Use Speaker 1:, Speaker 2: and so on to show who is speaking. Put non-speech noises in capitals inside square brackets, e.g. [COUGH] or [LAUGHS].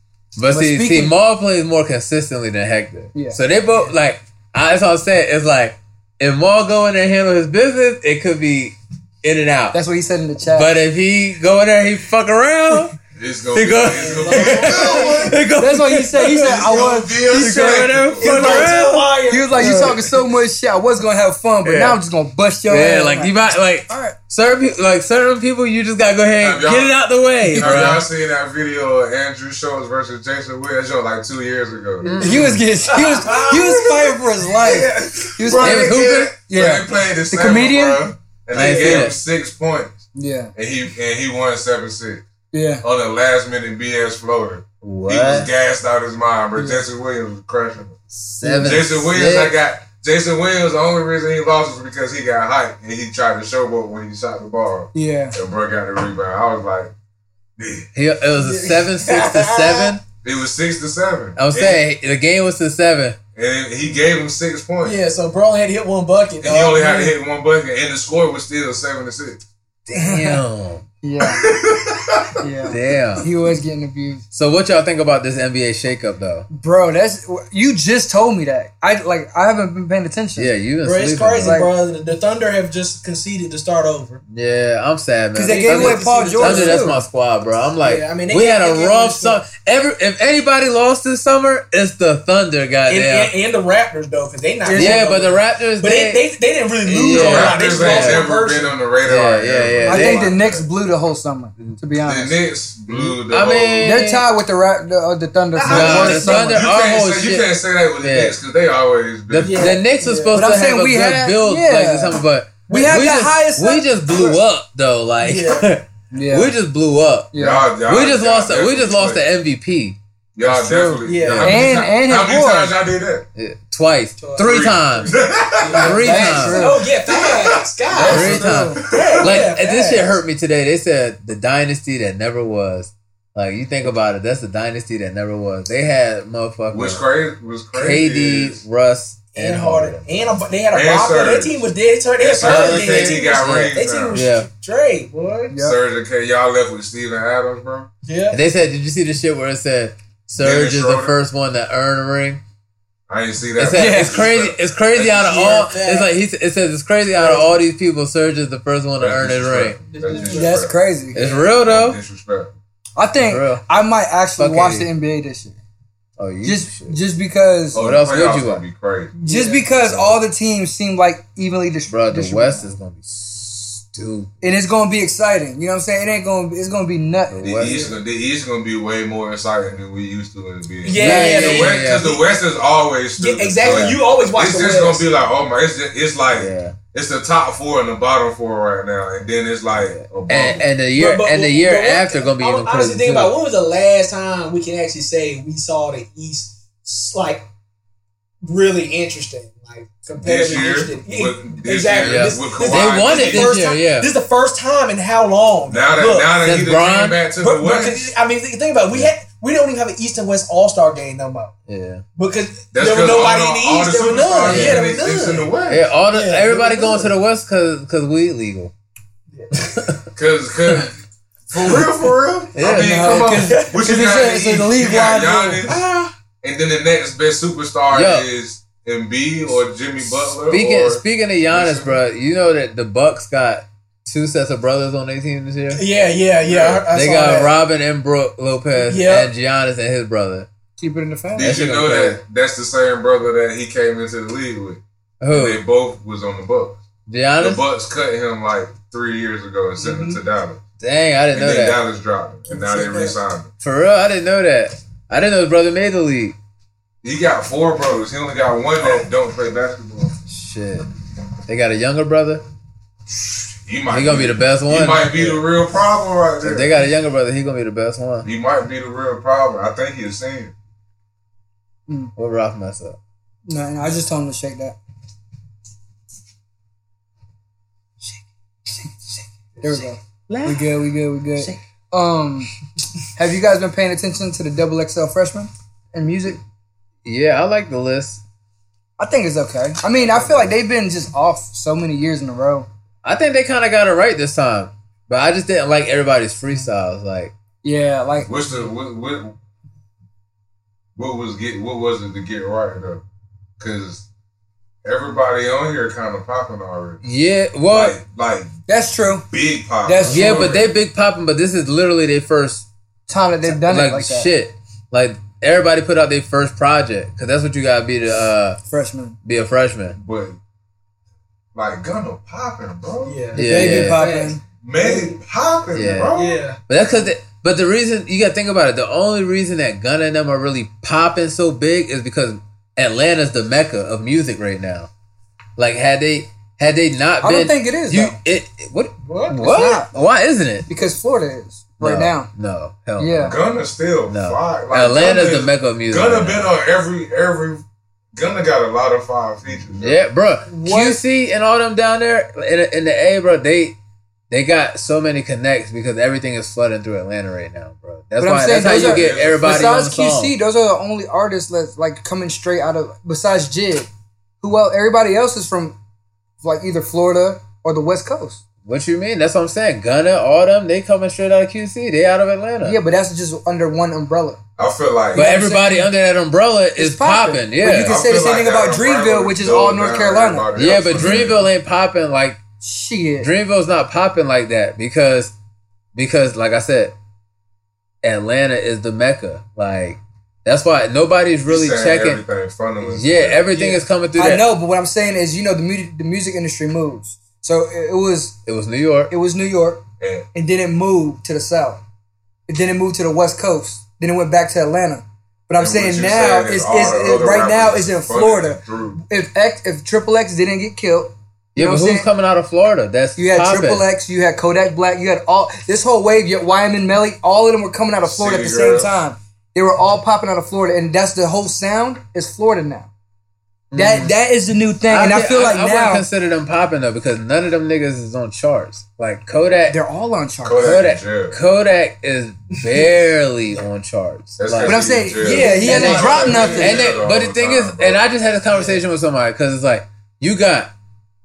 Speaker 1: but,
Speaker 2: But
Speaker 1: see see
Speaker 2: speaking-
Speaker 1: Maul plays more consistently than Hector.
Speaker 2: Yeah.
Speaker 1: So they both like I, that's what I'm saying. It's like if Maul go in there and handle his business, it could be in and out.
Speaker 2: That's what he said in the chat.
Speaker 1: but if he go in there, and he fuck around.
Speaker 3: It's gonna
Speaker 1: He
Speaker 3: be.
Speaker 1: go-
Speaker 3: It's
Speaker 1: [LAUGHS]
Speaker 3: gonna be a good one.
Speaker 1: it go-
Speaker 2: that's what he said. He said
Speaker 1: [LAUGHS]
Speaker 3: It's
Speaker 2: I
Speaker 3: gonna
Speaker 2: was.
Speaker 3: be a
Speaker 1: He go in there and
Speaker 3: good one.
Speaker 1: fuck
Speaker 4: Like,
Speaker 1: around.
Speaker 4: wire.
Speaker 2: He was like, "You talking so much shit. I was gonna have fun, but
Speaker 1: Yeah.
Speaker 2: now I'm just gonna bust your ass."
Speaker 1: Yeah, like you might like
Speaker 2: all right,
Speaker 1: certain people, like certain people, you just gotta go ahead and
Speaker 3: Have y'all-
Speaker 1: get it out the way,
Speaker 3: Have
Speaker 1: bro.
Speaker 3: y'all seen that video of Andrew Schultz versus Jason Ware? That show like two years ago.
Speaker 2: he was getting, he was, he was fighting for his life. He was,
Speaker 3: Bro,
Speaker 1: It was
Speaker 3: they did-
Speaker 1: Hooper?
Speaker 3: bro,
Speaker 2: Yeah.
Speaker 3: they played the,
Speaker 2: comedian?
Speaker 3: comedian, bro, and
Speaker 1: I
Speaker 3: they
Speaker 1: ain't
Speaker 3: gave
Speaker 1: seen
Speaker 3: him
Speaker 1: it.
Speaker 3: six points,
Speaker 2: yeah,
Speaker 3: and he and he won seven six
Speaker 2: yeah.
Speaker 3: on a last minute BS floater. He was gassed out his mind, but Jason Williams was crushing him.
Speaker 1: Seven.
Speaker 3: Jason Williams, I
Speaker 1: six?
Speaker 3: got Jason Williams. The only reason he lost was because he got hyped and he tried to showboat when he shot the ball
Speaker 2: Yeah,
Speaker 3: and broke out the rebound. I was like, [LAUGHS] "Man."
Speaker 1: He, it was a seven six to seven.
Speaker 3: it was six to seven.
Speaker 1: I was saying the game was to seven.
Speaker 3: and he gave him six points.
Speaker 4: [LAUGHS] Yeah, so Braun had to hit one bucket.
Speaker 3: And he
Speaker 4: dog.
Speaker 1: Oh,
Speaker 3: only had to hit one bucket, and the score was still seven to six.
Speaker 1: Damn,
Speaker 2: yeah, yeah.
Speaker 1: [LAUGHS] damn.
Speaker 2: He was getting abused,
Speaker 1: So what y'all think about this NBA shakeup though?
Speaker 2: bro. That's you just told me that. I like I haven't been paying attention.
Speaker 1: Yeah, you been
Speaker 4: Bro, it's
Speaker 1: sleeping,
Speaker 4: crazy,
Speaker 1: bro.
Speaker 2: Like-
Speaker 4: bro. The Thunder have just conceded to start over.
Speaker 1: Yeah, I'm sad, man.
Speaker 2: 'Cause they gave
Speaker 1: Thunder-
Speaker 2: away Paul George,
Speaker 1: Thunder, that's
Speaker 2: too.
Speaker 1: my squad, bro. I'm like,
Speaker 4: Yeah, I mean, they
Speaker 1: we
Speaker 4: gave-
Speaker 1: had
Speaker 4: they
Speaker 1: a
Speaker 4: gave
Speaker 1: rough
Speaker 4: away
Speaker 1: summer. Every if anybody lost this summer, it's the Thunder,
Speaker 4: And,
Speaker 1: goddamn.
Speaker 4: and, and the Raptors, though, because they not.
Speaker 1: Yeah, but the Raptors,
Speaker 4: But they, they, they didn't really lose
Speaker 1: Yeah.
Speaker 4: a
Speaker 3: Yeah,
Speaker 4: lot. They just
Speaker 3: Raptors
Speaker 4: lost
Speaker 3: ain't
Speaker 4: one
Speaker 3: never been
Speaker 4: person.
Speaker 3: on the radar.
Speaker 1: Yeah, yeah, yeah.
Speaker 2: I
Speaker 1: They-
Speaker 2: think the Knicks blew the whole summer. To be
Speaker 3: The
Speaker 2: honest,
Speaker 3: Knicks blew the
Speaker 1: I
Speaker 3: whole-
Speaker 1: mean,
Speaker 2: they're tied with the Ra- the, uh, the Thunder. for
Speaker 4: Nah,
Speaker 2: the
Speaker 4: the
Speaker 2: worst summer.
Speaker 1: Thunder-
Speaker 3: you
Speaker 1: our
Speaker 3: can't,
Speaker 1: whole
Speaker 3: say, you
Speaker 1: shit-
Speaker 3: can't say that with
Speaker 1: Yeah.
Speaker 3: the Knicks because they always
Speaker 1: The,
Speaker 3: been.
Speaker 4: Yeah.
Speaker 1: the Knicks was
Speaker 4: Yeah.
Speaker 1: supposed
Speaker 2: But I'm
Speaker 1: to have
Speaker 2: saying
Speaker 1: a
Speaker 2: we
Speaker 1: good
Speaker 2: had-
Speaker 1: build
Speaker 2: yeah.
Speaker 1: like this summer, but
Speaker 2: We had the
Speaker 1: just,
Speaker 2: highest
Speaker 1: We
Speaker 2: up-
Speaker 1: just blew up though, like
Speaker 4: Yeah.
Speaker 2: Yeah.
Speaker 1: [LAUGHS] we just blew up.
Speaker 2: yeah.
Speaker 3: Y'all- y'all-
Speaker 1: We just
Speaker 3: y'all
Speaker 1: lost. The, we
Speaker 3: definitely
Speaker 1: just lost the
Speaker 3: played.
Speaker 1: MVP.
Speaker 3: Y'all
Speaker 2: That's true.
Speaker 3: definitely.
Speaker 4: Yeah.
Speaker 3: How many
Speaker 2: And-
Speaker 3: times-
Speaker 2: and his
Speaker 3: how many
Speaker 2: boy.
Speaker 3: times y'all did that?
Speaker 1: Yeah, Twice,
Speaker 4: Twice.
Speaker 1: three
Speaker 3: [LAUGHS]
Speaker 1: times, three
Speaker 2: That's
Speaker 1: times.
Speaker 2: true.
Speaker 4: Oh
Speaker 1: [LAUGHS]
Speaker 4: yeah, facts, guys.
Speaker 1: Three times.
Speaker 4: Yeah,
Speaker 1: Like
Speaker 4: yeah,
Speaker 1: and this shit
Speaker 4: facts.
Speaker 1: hurt me today. They said the dynasty that never was. Like you think about it, that's the dynasty that never was. They had motherfucking
Speaker 3: What's crazy? What's crazy?
Speaker 1: KD,
Speaker 3: is-
Speaker 1: Russ,
Speaker 4: And
Speaker 1: and
Speaker 4: Harden,
Speaker 1: Harden.
Speaker 4: and a, they had a
Speaker 3: And
Speaker 4: Robert. Their
Speaker 3: Serge.
Speaker 4: team was dead. They had
Speaker 3: And
Speaker 4: Serge.
Speaker 1: Serge
Speaker 4: Their
Speaker 1: King
Speaker 4: team
Speaker 3: got
Speaker 4: was
Speaker 3: rings
Speaker 4: their team
Speaker 3: now.
Speaker 4: was
Speaker 1: Yeah.
Speaker 4: Dre, boy.
Speaker 2: Yep.
Speaker 3: Serge and K, y'all left with Steven Adams, bro.
Speaker 4: Yeah.
Speaker 1: And they said, did you see the shit where it said Serge
Speaker 3: Dennis
Speaker 1: is the
Speaker 3: Schroeder.
Speaker 1: first one that earned a ring?
Speaker 3: I didn't see
Speaker 1: It
Speaker 3: that.
Speaker 1: said, it's
Speaker 4: [LAUGHS]
Speaker 1: crazy. It's crazy out of
Speaker 4: Yeah,
Speaker 1: all.
Speaker 4: fact.
Speaker 1: It's like he. s- It says it's crazy out of all these people. Serge is the first one to
Speaker 3: That's
Speaker 1: earn his ring.
Speaker 3: disrespect.
Speaker 2: That's
Speaker 3: disrespect.
Speaker 2: crazy.
Speaker 1: It's real
Speaker 3: That's
Speaker 1: though.
Speaker 3: Disrespect.
Speaker 2: I think
Speaker 1: For real.
Speaker 2: I might actually
Speaker 1: Fuck
Speaker 2: watch
Speaker 1: it.
Speaker 2: the NBA this year.
Speaker 1: Oh, you
Speaker 2: Just
Speaker 1: shit.
Speaker 2: just because
Speaker 3: Oh,
Speaker 1: What
Speaker 3: the
Speaker 1: else would
Speaker 3: playoffs
Speaker 1: you
Speaker 3: gonna
Speaker 1: want?
Speaker 3: Be crazy.
Speaker 2: just
Speaker 4: Yeah.
Speaker 2: because all the teams seem like evenly dis-
Speaker 1: bro. The
Speaker 2: distributed.
Speaker 1: West is gonna be stupid.
Speaker 2: and it's gonna be exciting. You know what I'm saying? It ain't gonna it's gonna be nothing.
Speaker 3: The
Speaker 1: West.
Speaker 3: East, the East gonna be way more exciting than we used to in the NBA.
Speaker 4: Yeah, yeah,
Speaker 3: the
Speaker 4: yeah,
Speaker 3: West,
Speaker 1: yeah.
Speaker 3: cause the West is always
Speaker 4: Yeah,
Speaker 3: stupid.
Speaker 4: exactly.
Speaker 3: So,
Speaker 4: You always watch
Speaker 3: it's
Speaker 4: the
Speaker 3: just
Speaker 4: West.
Speaker 3: gonna be like, oh my, it's just, it's like
Speaker 1: Yeah.
Speaker 3: it's the top four and the bottom four right now, and then it's like a bubble.
Speaker 1: And, and the year
Speaker 4: But- but-
Speaker 1: and the year
Speaker 4: but what-
Speaker 1: after gonna be
Speaker 4: I'm
Speaker 1: even
Speaker 4: honestly
Speaker 1: crazier.
Speaker 4: thinking
Speaker 1: too.
Speaker 4: about when was the last time we can actually say we saw the East s- like really interesting, like
Speaker 3: this
Speaker 4: competitively
Speaker 3: year,
Speaker 4: interesting. Yeah,
Speaker 3: with, this
Speaker 4: exactly.
Speaker 3: year
Speaker 1: Yeah.
Speaker 4: This-
Speaker 3: with
Speaker 4: this-
Speaker 3: Kawhi,
Speaker 1: They won
Speaker 4: this
Speaker 1: it
Speaker 4: the
Speaker 1: this
Speaker 4: first
Speaker 1: year,
Speaker 4: time-
Speaker 1: yeah.
Speaker 4: This is the first time in how long?
Speaker 3: Now that
Speaker 4: Look,
Speaker 3: now that
Speaker 1: since
Speaker 3: he done
Speaker 1: Bron-
Speaker 3: came back to the
Speaker 4: but, but-
Speaker 3: West,
Speaker 4: I mean, think think about it. We had we don't even have an East and West All Star game no more
Speaker 1: yeah,
Speaker 4: because
Speaker 3: that's
Speaker 4: there was
Speaker 3: 'cause all
Speaker 4: nobody in the
Speaker 3: all
Speaker 4: East. there was
Speaker 3: superstars
Speaker 4: none.
Speaker 3: is
Speaker 4: Yeah, there
Speaker 3: in, the-
Speaker 4: was
Speaker 3: is in
Speaker 4: none.
Speaker 3: the West.
Speaker 1: yeah. All the
Speaker 4: Yeah,
Speaker 1: everybody
Speaker 4: they were
Speaker 1: going to
Speaker 4: good.
Speaker 1: the West because because weed legal.
Speaker 3: [LAUGHS] Cause, cause for real, for real. [LAUGHS]
Speaker 1: Yeah,
Speaker 3: I mean,
Speaker 2: no,
Speaker 3: come on.
Speaker 2: cause-
Speaker 3: What
Speaker 2: cause
Speaker 3: you
Speaker 2: it's
Speaker 3: got?
Speaker 2: a-
Speaker 3: in
Speaker 2: it's
Speaker 3: the
Speaker 2: a
Speaker 3: East?
Speaker 2: league
Speaker 3: you got
Speaker 2: wide
Speaker 3: Giannis, and then the next best superstar
Speaker 1: Yeah.
Speaker 3: is Embiid or Jimmy Butler.
Speaker 1: Speaking
Speaker 3: or,
Speaker 1: speaking of Giannis, bro, you know that the Bucks got two sets of brothers on their team this year.
Speaker 4: Yeah, yeah, yeah. I, I
Speaker 1: they
Speaker 4: saw
Speaker 1: got
Speaker 4: that.
Speaker 1: Robin and Brooke Lopez
Speaker 4: Yeah.
Speaker 1: and Giannis and his brother.
Speaker 2: Keep it in the family.
Speaker 1: that
Speaker 3: did
Speaker 1: shit
Speaker 3: you know
Speaker 1: gonna
Speaker 3: that that's the same brother that he came into the league with?
Speaker 1: Who?
Speaker 3: They both was on the Bucks. The
Speaker 1: Giannis?
Speaker 3: Bucks cut him like three years ago and sent him to Dallas.
Speaker 1: Dang, I didn't
Speaker 3: And
Speaker 1: know that.
Speaker 3: then Dallas dropped him, and now they
Speaker 4: Yeah.
Speaker 3: re-signed him.
Speaker 1: For real, I didn't know that. I didn't know his brother made the league.
Speaker 3: He got four brothers. He only got one that don't play basketball.
Speaker 1: Shit. They got a younger brother.
Speaker 3: He might
Speaker 1: He gonna be the best
Speaker 3: He
Speaker 1: one.
Speaker 3: might be the real problem right there.
Speaker 1: If they got a younger brother, he gonna be the best one.
Speaker 3: he might be the real problem. I think he's seen.
Speaker 1: What Ralph mess up?
Speaker 2: No, no, I just told him to shake that. There we go. We good. We good. We good. Um, have you guys been paying attention to the double XL freshman and music?
Speaker 1: Yeah, I like the list.
Speaker 2: I think it's okay. I mean, I feel like they've been just off so many years in a row.
Speaker 1: I think they kind of got it right this time, but I just didn't like everybody's freestyles. Like,
Speaker 2: Yeah, like
Speaker 3: What's the what, what? What was get? What was it to get right though? Because everybody on here kind of popping already.
Speaker 1: yeah, well,
Speaker 3: Like, like
Speaker 2: that's true.
Speaker 3: big popping.
Speaker 2: That's-
Speaker 1: yeah, but they big popping, but this is literally their first
Speaker 2: Time that they've done
Speaker 1: like,
Speaker 2: it like that.
Speaker 1: shit. Like everybody put out their first project because that's what you gotta be to uh,
Speaker 2: Freshman.
Speaker 1: be a freshman.
Speaker 3: but like Gunna popping, bro.
Speaker 1: Yeah,
Speaker 4: Yeah,
Speaker 2: Baby
Speaker 1: yeah.
Speaker 2: popping.
Speaker 3: Man popping,
Speaker 1: Yeah.
Speaker 3: bro.
Speaker 4: yeah.
Speaker 1: But that's because. But the reason you gotta think about it, the only reason that Gunna and them are really popping so big is because Atlanta's the mecca of music right now. Like had they had they not
Speaker 2: I
Speaker 1: been,
Speaker 2: don't think it is
Speaker 1: you
Speaker 2: though,
Speaker 1: it, it- what
Speaker 4: What?
Speaker 1: what why isn't it
Speaker 2: because Florida is right
Speaker 1: No,
Speaker 2: now.
Speaker 1: No, hell
Speaker 2: Yeah.
Speaker 3: Gunna still
Speaker 1: No.
Speaker 3: fly.
Speaker 1: Atlanta's
Speaker 3: Gunna-
Speaker 1: the mecca of music.
Speaker 3: Gunna
Speaker 1: right
Speaker 3: been
Speaker 1: now.
Speaker 3: on every every. Gunna got a lot of fire features. bro.
Speaker 1: Yeah, bro.
Speaker 2: What?
Speaker 1: QC and all them down there in, in the A, bro. They they got so many connects because everything is flooding through Atlanta right now, bro. That's
Speaker 2: But I'm
Speaker 1: why.
Speaker 2: saying
Speaker 1: That's how
Speaker 2: those
Speaker 1: you
Speaker 2: are-
Speaker 1: get everybody on the
Speaker 2: Besides QC,
Speaker 1: song.
Speaker 2: those are the only artists that's like coming straight out of besides Jid. Who well everybody else is from like either Florida or the West Coast.
Speaker 1: What you mean? That's what I'm saying. Gunna, all them, they coming straight out of QC. They out of Atlanta.
Speaker 2: Yeah, but that's just under one umbrella.
Speaker 3: I feel like
Speaker 1: but everybody under that umbrella is popping.
Speaker 2: But you
Speaker 1: Yeah,
Speaker 2: can
Speaker 3: I
Speaker 2: say the
Speaker 3: feel
Speaker 2: same thing about
Speaker 3: that umbrella
Speaker 2: Dreamville, which is
Speaker 3: goes
Speaker 2: all North
Speaker 3: down
Speaker 2: Carolina.
Speaker 3: everybody
Speaker 1: yeah.
Speaker 3: else.
Speaker 1: But Dreamville ain't popping like
Speaker 2: Shit.
Speaker 1: Dreamville's not popping like that because because like I said, Atlanta is the mecca. Like that's why nobody's really
Speaker 3: Saying
Speaker 1: checking.
Speaker 3: Everything funneling.
Speaker 1: Yeah, everything is coming through
Speaker 2: I
Speaker 1: that.
Speaker 2: know, but what I'm saying is, you know, the music, the music industry moves. So it, it was
Speaker 1: It was New York.
Speaker 2: it was New York,
Speaker 3: And
Speaker 2: and then it moved to the South, and then it moved to the West Coast, then it went back to Atlanta. But I'm
Speaker 3: and what
Speaker 2: saying
Speaker 3: you
Speaker 2: now
Speaker 3: saying
Speaker 2: is, is,
Speaker 3: all the
Speaker 2: is
Speaker 3: other
Speaker 2: right now is
Speaker 3: rappers
Speaker 2: in
Speaker 3: funneling
Speaker 2: Florida.
Speaker 3: through.
Speaker 2: If X, if Triple X didn't get killed,
Speaker 1: Yeah,
Speaker 2: know what
Speaker 1: but
Speaker 2: I'm
Speaker 1: who's
Speaker 2: saying?
Speaker 1: coming out of Florida? That's
Speaker 2: you had
Speaker 1: popping.
Speaker 2: Triple X, you had Kodak Black, you had all this whole wave. You had Wyman Melly, all of them were coming out of Florida at the
Speaker 3: City Girl.
Speaker 2: same time, They were all popping out of Florida, and that's the whole sound is Florida now.
Speaker 3: Mm-hmm.
Speaker 2: That that is the new thing, and I
Speaker 1: thi-
Speaker 2: feel like
Speaker 1: I, wouldn't
Speaker 2: now
Speaker 1: consider them popping though because none of them niggas is on charts. Like Kodak,
Speaker 2: they're all on charts.
Speaker 3: Kodak.
Speaker 1: Kodak,
Speaker 3: Yeah.
Speaker 1: Kodak
Speaker 2: [LAUGHS]
Speaker 1: is barely on charts.
Speaker 3: That's
Speaker 1: Like-
Speaker 2: But I'm saying, yeah, he hasn't
Speaker 1: And they-
Speaker 2: dropped nothing.
Speaker 1: And they,
Speaker 3: Yeah,
Speaker 1: but
Speaker 3: all
Speaker 1: the
Speaker 3: the
Speaker 1: thing
Speaker 3: time,
Speaker 1: is,
Speaker 3: bro.
Speaker 1: and I just had a conversation with somebody because it's like you got